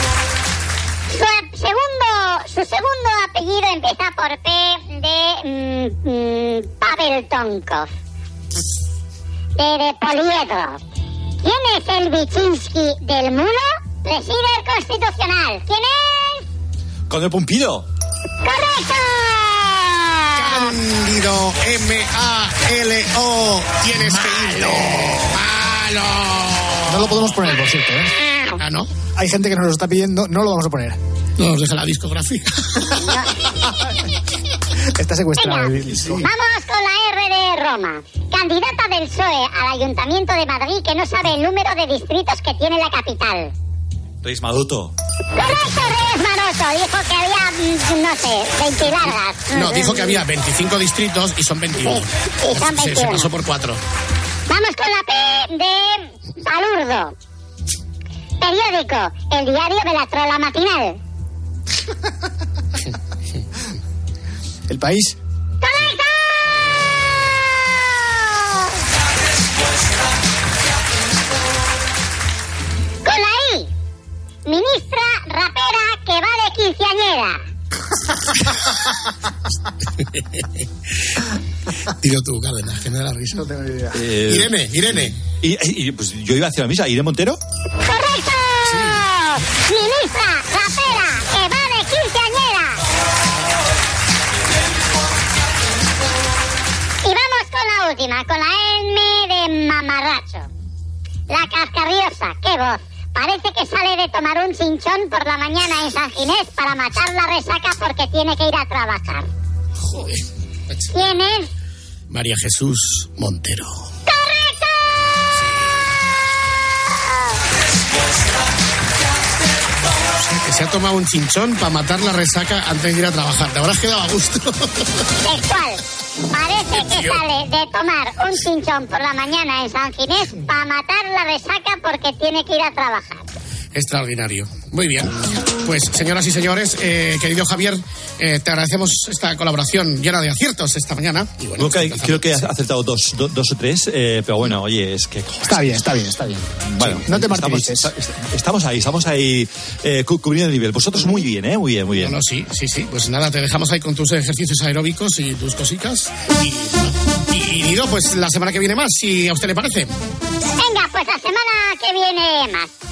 Su segundo, su segundo apellido empieza por P de mm, mm, Pavel Tonkov. De, de Poliedro. ¿Quién es el Vichinsky del Mulo? Preside el Constitucional. ¿Quién es? Con el Pumpido. ¡Correcto! Cándido M-A-L-O. Tienes que irte. ¡Malo! No lo podemos poner, por cierto, ¿eh? Ah, ¿no? Hay gente que nos lo está pidiendo, no lo vamos a poner. No nos deja la discografía. Está secuestrado. Venga, el disco. Vamos con la R de Roma. Candidata del PSOE al Ayuntamiento de Madrid que no sabe el número de distritos que tiene la capital. Reis Maduto. Correcto, Reyes Maroto. Dijo que había, mm, no sé, 20 largas. No, dijo que había 25 distritos y son 21. Sí, son Se- se 21. pasó por cuatro. Vamos con la P de Palurdo. Periódico, el diario de la trola matinal. El país. ¡Correcto! Con la I. Ministra rapera que va de quinceañera. Dilo tú, Cárdenas, que me da la risa. No tengo ni idea. Eh, Irene, Irene. Y, y, pues yo iba hacia la misa. ¿Irene Montero? Ministra rapera que va de quinceañera. Y vamos con la última, con la M de mamarracho. La cascarriosa, qué voz. Parece que sale de tomar un chinchón por la mañana en San Ginés para matar la resaca porque tiene que ir a trabajar. Joder. ¿Quién es? María Jesús Montero. ¡Correcto! Que se ha tomado un chinchón para matar la resaca antes de ir a trabajar. Te habrás quedado a gusto. Textual. Parece que sale de tomar un chinchón por la mañana en San Ginés para matar la resaca porque tiene que ir a trabajar. Extraordinario. Muy bien. Pues, señoras y señores, eh, querido Javier, eh, te agradecemos esta colaboración llena de aciertos esta mañana. Y bueno, Creo que, creo que has acertado dos, do- dos o tres, eh, pero bueno, oye, es que... Está bien, está bien, está bien. Bueno, no te estamos, martirices. esta- estamos ahí, estamos ahí eh, cu- cubriendo el nivel. Vosotros muy bien, ¿eh? Muy bien, muy bien. No, no, sí, sí, sí. Pues nada, te dejamos ahí con tus ejercicios aeróbicos y tus cositas. Y, y, pues la semana que viene más, si a usted le parece. Venga, pues la semana que viene más.